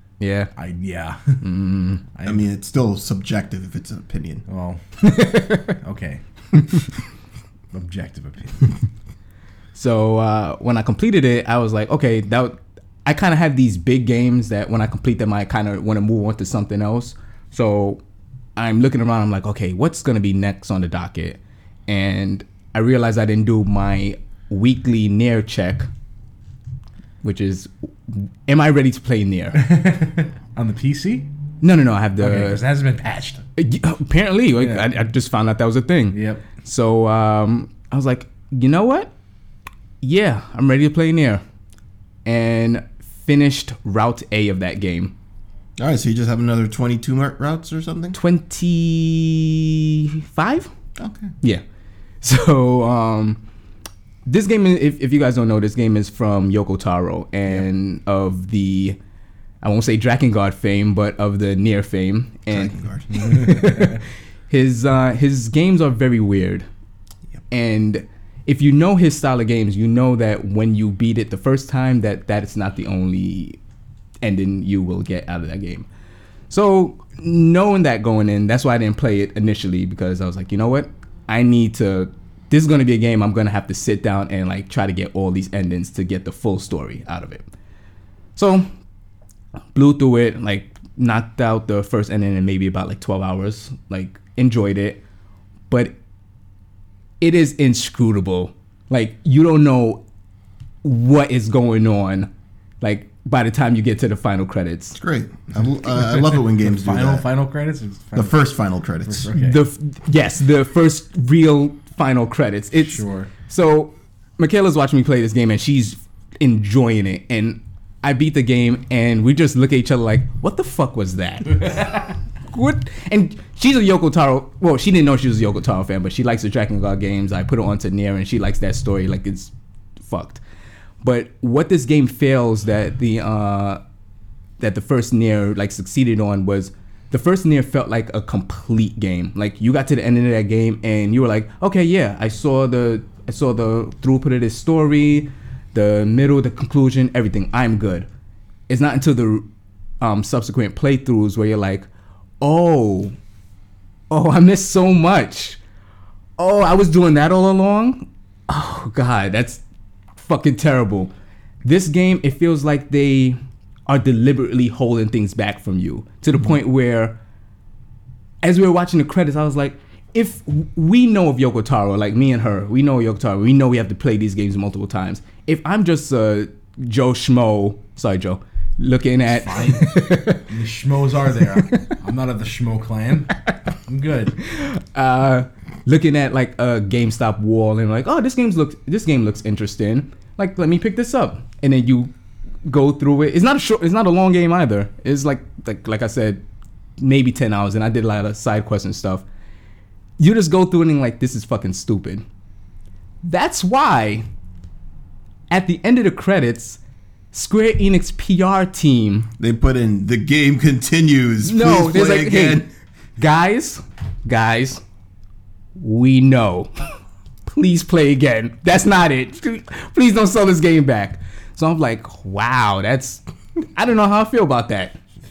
Yeah. I yeah. Mm. I mean, it's still subjective if it's an opinion. Well, okay. objective opinion. So uh, when I completed it, I was like, okay, that w- I kind of have these big games that when I complete them, I kind of want to move on to something else. So I'm looking around. I'm like, okay, what's gonna be next on the docket? And I realized I didn't do my weekly near check, which is, am I ready to play near? On the PC, no, no, no. I have the because it hasn't been patched. apparently. Like, I, I just found out that was a thing. Yep. So um, I was like, you know what? Yeah, I'm ready to play near, and finished Route A of that game. All right, so you just have another 22 mar- routes or something? Twenty five. Okay. Yeah. So um, this game, is- if, if you guys don't know, this game is from Yoko Taro and of the, I won't say Dragon Guard fame, but of the near fame. And Dragon Guard. his uh, his games are very weird, Yep. and if you know his style of games, you know that when you beat it the first time, that that is not the only ending you will get out of that game. So knowing that going in, that's why I didn't play it initially because I was like, you know what, I need to. This is going to be a game I'm going to have to sit down and like try to get all these endings to get the full story out of it. So blew through it, like knocked out the first ending in maybe about like 12 hours, like enjoyed it, but it is inscrutable. Like you don't know what is going on, like by the time you get to the final credits. It's great. I, l- uh, I love it when games do final that. final credits. Is The final, first final credits. okay. The f- yes, the first real final credits. It's Sure. So Michaela's watching me play this game and she's enjoying it and I beat the game and we just look at each other like, what the fuck was that? what? And she's a Yoko Taro. Well, she didn't know she was a Yoko Taro fan, but she likes the Dragon Guard games. I put her onto Nier and she likes that story. Like it's fucked. But what this game fails that the uh, that the first near like succeeded on was the first near felt like a complete game. Like you got to the end of that game and you were like, okay, yeah, I saw the I saw the throughput of this story, the middle, the conclusion, everything. I'm good. It's not until the um, subsequent playthroughs where you're like, oh, oh, I missed so much. Oh, I was doing that all along. Oh God, that's fucking terrible. This game, it feels like they are deliberately holding things back from you to the point where, as we were watching the credits, I was like, if w- we know of Yoko Taro, like me and her, we know Yoko Taro, we know we have to play these games multiple times. If I'm just uh, Joe Schmo, sorry Joe, looking at Fine. the schmoes are there. I'm not of the schmo clan. I'm good. uh, looking at like a GameStop wall and like, oh, this game's looks this game looks interesting. Like, let me pick this up, and then you go through it. It's not a short. It's not a long game either. It's like like like I said, maybe ten hours, and I did a lot of side quests and stuff. You just go through it and like, this is fucking stupid. That's why at the end of the credits, Square Enix PR team They put in the game continues. no, No, Please there's play like, again. hey, guys, guys, we know. Please play again. That's not it. Please don't sell this game back. So I'm like, wow, that's. I don't know how I feel about that.